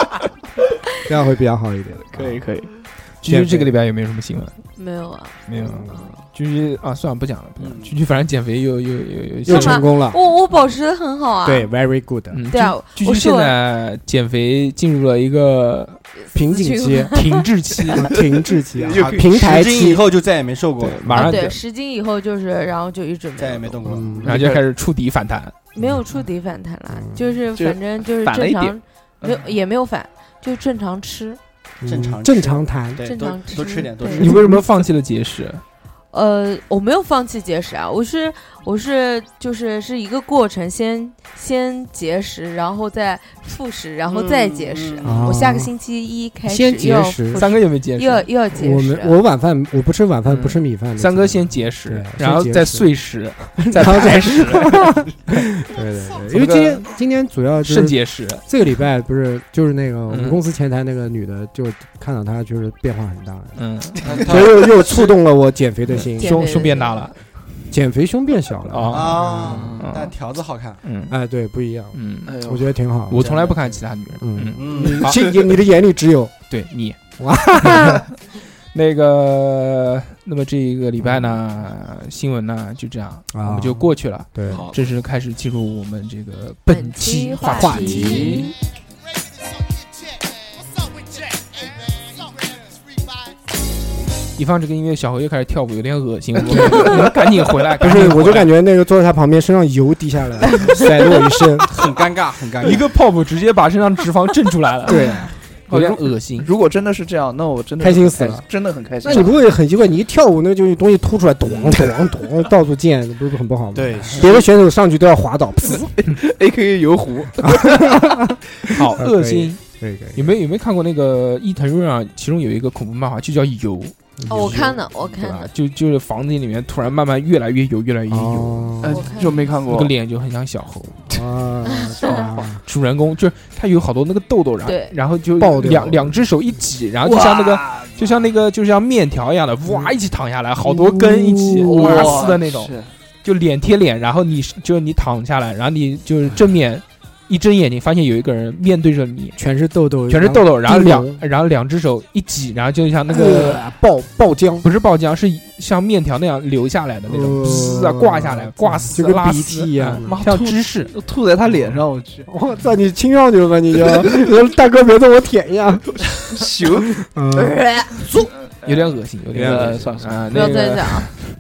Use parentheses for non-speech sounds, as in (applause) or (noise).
这样会比较好一 (laughs) 点。啊可以可以，居居这个礼拜有没有什么新闻？没有啊，没有。居居啊，算了，不讲了，不讲了。嗯居居反正减肥又又又又又干嘛成功了，我我保持的很好啊。对，very good，嗯，对啊，居我居是现我在减肥进入了一个瓶颈期，停滞期， (laughs) 停滞期啊又，可以平台十斤以期，后就再也没瘦过对了，，马啊上对就十斤以后就是，然后就一直没有再也没嗯动过了。嗯然后就开始触底反弹。没有触底反弹啦，嗯就是就反正就是反了正一点常，没有嗯也没有反，就正常吃。正常嗯吃正常谈，对，正多常吃多吃点，多对吃你点。为什么放弃了节食？呃，我没有放弃节食啊，我是我是就是是一个过程，先先节食，然后再复食，然后再节食。嗯嗯我下个星期一开始先节又要食复三哥有没有节又要食？又要节我食啊们，我晚饭我不吃晚饭，嗯不吃米饭的。三哥先节食对，然后先节再食碎食，再然后排食， (laughs) 对对 (laughs) 对，这因为个今天今天主要就肾是结石。这个礼拜不是就是那个我嗯们公司前台那个女的，就看到她就是变化很大，嗯，所以又又触动了我减肥的心，减胸肥胸变大了减肥胸变小了。啊。啊嗯，但条子好看，嗯哎，对，不一样，嗯，哎我呦，觉得挺好。我从来不看其他女人。嗯嗯，嗯，好其你的眼里 (laughs) 只有对你哇。 (laughs) 那个，那么这一个礼拜呢，新闻呢就这样，啊我们就过去了。对，好正式开始进入我们这个哦本期话话题。题一放这个音乐，小侯又开始跳舞，有点恶心，我们我们赶紧回来。 (laughs) 不赶紧是，回来我就感觉那个坐在她旁边，身上油 (laughs) 滴下来，甩了我一身。很尴尬，很尴尬。一个泡芙直接把身上脂肪震出来了，对， (laughs) 有点恶心。如果真的是这样，那我真的开心很死了真的很开心 (laughs) 那。你不会很奇怪？你一跳舞，那就东西凸出来，咚咚咚，到处溅，不是很不好吗？对，别的选手上去都要滑倒。 A K A 油壶，好 (laughs) 啊可以恶心。对对，有没有有没有看过那个伊藤润二？其中有一个恐怖漫画就叫《油》，哦，我看了，我看对吧了，？就就是房子里面突然慢慢越来越油，越来越油，哦呃我看，就没看那过个。脸就很像小猴。啊，啊主人公就是他有好多那个痘痘，然后对然后就爆掉两两只手一挤，然后就像那个就像那个就像面条一样的，哇，嗯一起躺下来，好多根一哦起哇撕的那种，是就脸贴脸，然后你是就是你躺下来，然后你就是正面一睁眼睛，发现有一个人面对着你， (laughs) 全是痘痘，全是痘痘，然后然两后然后两只手一挤，然后就像那那个个爆爆 (laughs) 浆，不是爆浆，是像面条那样流下来的那种，呃丝啊挂下来，挂丝就跟拉鼻丝涕一样嗯妈像吐芝士，都吐在他脸上，我去，我操，你亲上去吧，你就 (laughs) 大哥别动我舔一下，行，嗯，有点恶心，有点恶呃，心。算了算了，啊，呃不要那再个，讲，